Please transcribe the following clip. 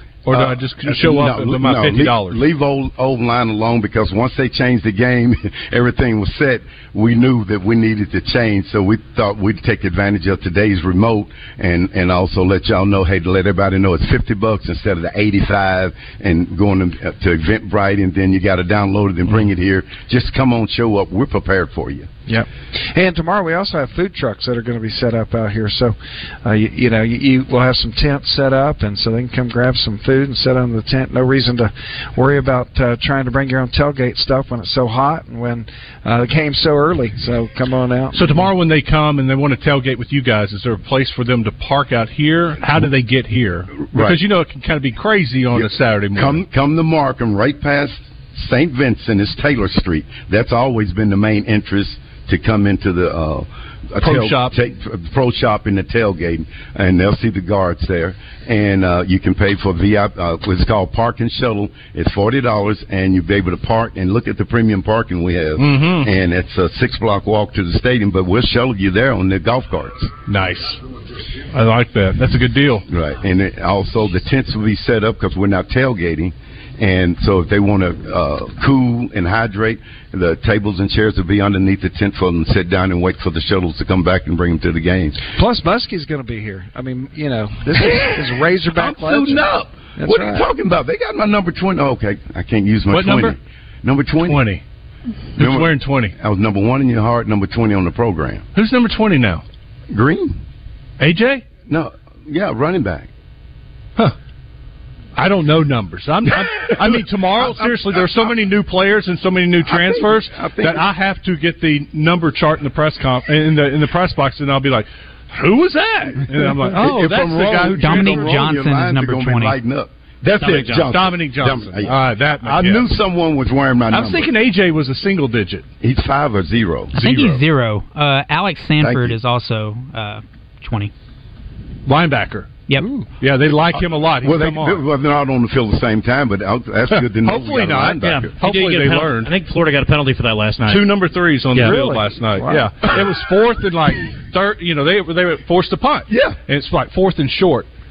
or do Uh, I just show up no, with my no, fifty dollars? Leave, leave old old line alone because once they changed the game, everything was set. We knew that we needed to change, so we thought we'd take advantage of today's remote and and also let y'all know, hey, to let everybody know it's fifty bucks instead of the eighty five, and going to, uh, to Eventbrite, and then you got to download it and bring it here. Just come on, show up. We're prepared for you. Yep. And tomorrow we also have food trucks that are going to be set up out here. So, uh, you, you know, you, you will have some tents set up, and so they can come grab some food and sit on the tent. No reason to worry about uh, trying to bring your own tailgate stuff when it's so hot and when uh, the game's so early. So come on out. So tomorrow when they come and they want to tailgate with you guys, is there a place for them to park out here? How do they get here? Because Right. you know it can kind of be crazy on a Saturday morning. Come come to Markham, right past St. Vincent is Taylor Street. That's always been the main interest to come into the uh, a Pro shop. take, pro shop in the tailgate, and they'll see the guards there. And uh, you can pay for VIP. Uh, what's called Park and Shuttle. It's forty dollars, and you'll be able to park and look at the premium parking we have. Mhm. And it's a six block walk to the stadium, but we'll shuttle you there on the golf carts. Nice. I like that. That's a good deal. Right, and it, also the tents will be set up because we're not tailgating, and so if they want to uh, cool and hydrate, the tables and chairs will be underneath the tent for them to sit down and wait for the shuttles to come back and bring them to the games. Plus, Muskie's going to be here. I mean, you know, this is, is Razorback I'm suiting legend. up. That's what are you talking about? They got my number twenty. Oh, okay, I can't use my What twenty. number? Number twenty. Twenty. Who's wearing twenty? I was number one in your heart, number twenty on the program. Who's number twenty now? Green? AJ? No, yeah, running back. Huh. I don't know numbers. I'm, I'm, I mean, tomorrow, seriously, there are so many new players and so many new transfers I think- that I have to get the number chart in the press comp in the in the press box, and I'll be like, "Who was that?" And I'm like, "Oh, If that's I'm the guy who Dominique I'm wrong, Johnson is number 20. lighting up. That's Dominique it, Johnson. Johnson. Dominique Johnson. Dom- yeah. All right, that I yeah. knew someone was wearing my number. I number. was thinking AJ was a single digit. he's five or zero. I think Zero. he's zero. Uh, Alex Sanford is also uh, twenty. Linebacker. Yep. Yeah, they like him a lot. He's Well, they, come on. well, they're not on the field at the same time, but uh, that's good to know. Hopefully not. Yeah. Hopefully did get a they penalty. learned. I think Florida got a penalty for that last night. Two number threes on Yeah. the field Really? last night. Wow. Yeah, it was fourth and like third. You know, they they were forced to punt. Yeah. and it's like fourth and short.